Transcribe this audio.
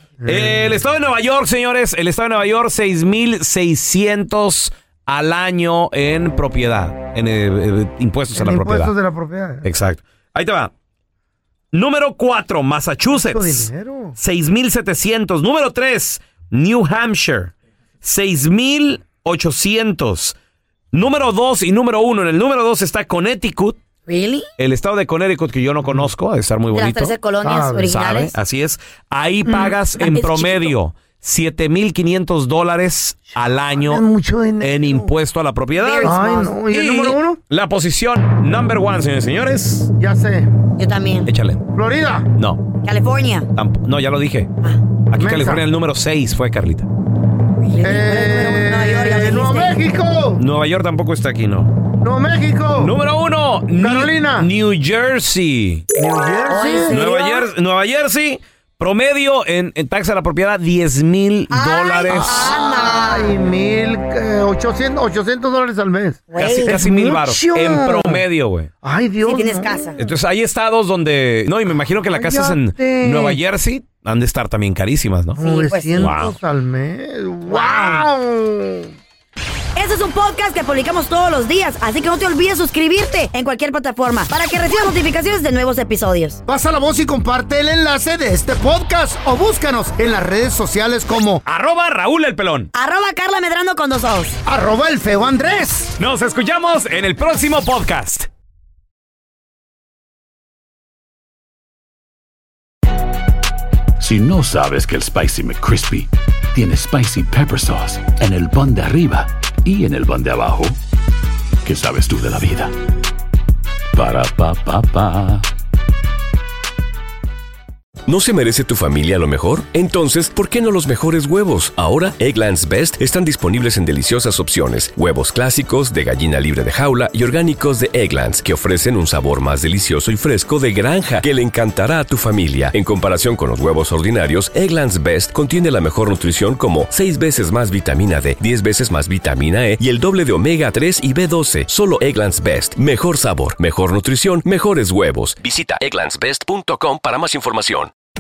Eh. El estado de Nueva York, señores, el estado de Nueva York, 6.600 al año en propiedad, en eh, eh, impuestos a la propiedad. Impuestos de la propiedad. Exacto. Ahí te va. Número 4, Massachusetts. 6,700. Número 3, New Hampshire. 6,800. Número 2 y número 1. En el número 2 está Connecticut. ¿Really? El estado de Connecticut, que yo no conozco, ha de estar muy De las bonito. trece colonias Sabe, originales. sabe, Así es. Ahí pagas Ah, en es promedio 7,500 dólares al año en impuesto a la propiedad. Very Ay, small. no, ¿y el número uno? La posición number one, señores y señores. Ya sé. Yo también. Échale. Florida. No. California. Tampo- No, ya lo dije. Aquí Ah. Mensa. California el número 6 fue Carlita. Eh, Nuevo México. Nueva York tampoco está aquí, no. Nuevo México. Número 1. Carolina. New Jersey. Nueva, Jer- Nueva Jersey, promedio en, en taxa a la propiedad, 10 mil dólares. ah, Ay, mil, eh, 800, 800 dólares al mes. Casi, Es casi mil baros. mucho. En promedio, güey. Ay, Dios. Si tienes no. casa. Entonces hay estados donde... No, y me imagino que la casa es Cállate. en Nueva Jersey. Han de estar también carísimas, ¿no? 900 Wow. al mes. ¡Wow! Este es un podcast que publicamos todos los días, así que no te olvides suscribirte en cualquier plataforma para que recibas notificaciones de nuevos episodios. Pasa la voz y comparte el enlace de este podcast o búscanos en las redes sociales como Arroba Raúl el pelón. Arroba Carla Medrano con dos ojos. arroba el feo Andrés. Nos escuchamos en el próximo podcast. Si no sabes que el Spicy McCrispy tiene Spicy Pepper Sauce en el pan de arriba y en el pan de abajo, ¿qué sabes tú de la vida? Para, pa, pa, pa. ¿No se merece tu familia lo mejor? Entonces, ¿por qué no los mejores huevos? Ahora, Egglands Best están disponibles en deliciosas opciones. Huevos clásicos, de gallina libre de jaula y orgánicos de Egglands, que ofrecen un sabor más delicioso y fresco de granja que le encantará a tu familia. En comparación con los huevos ordinarios, Egglands Best contiene la mejor nutrición como 6 veces más vitamina D, 10 veces más vitamina E y el doble de omega 3 y B12. Solo Egglands Best. Mejor sabor, mejor nutrición, mejores huevos. Visita egglandsbest.com para más información.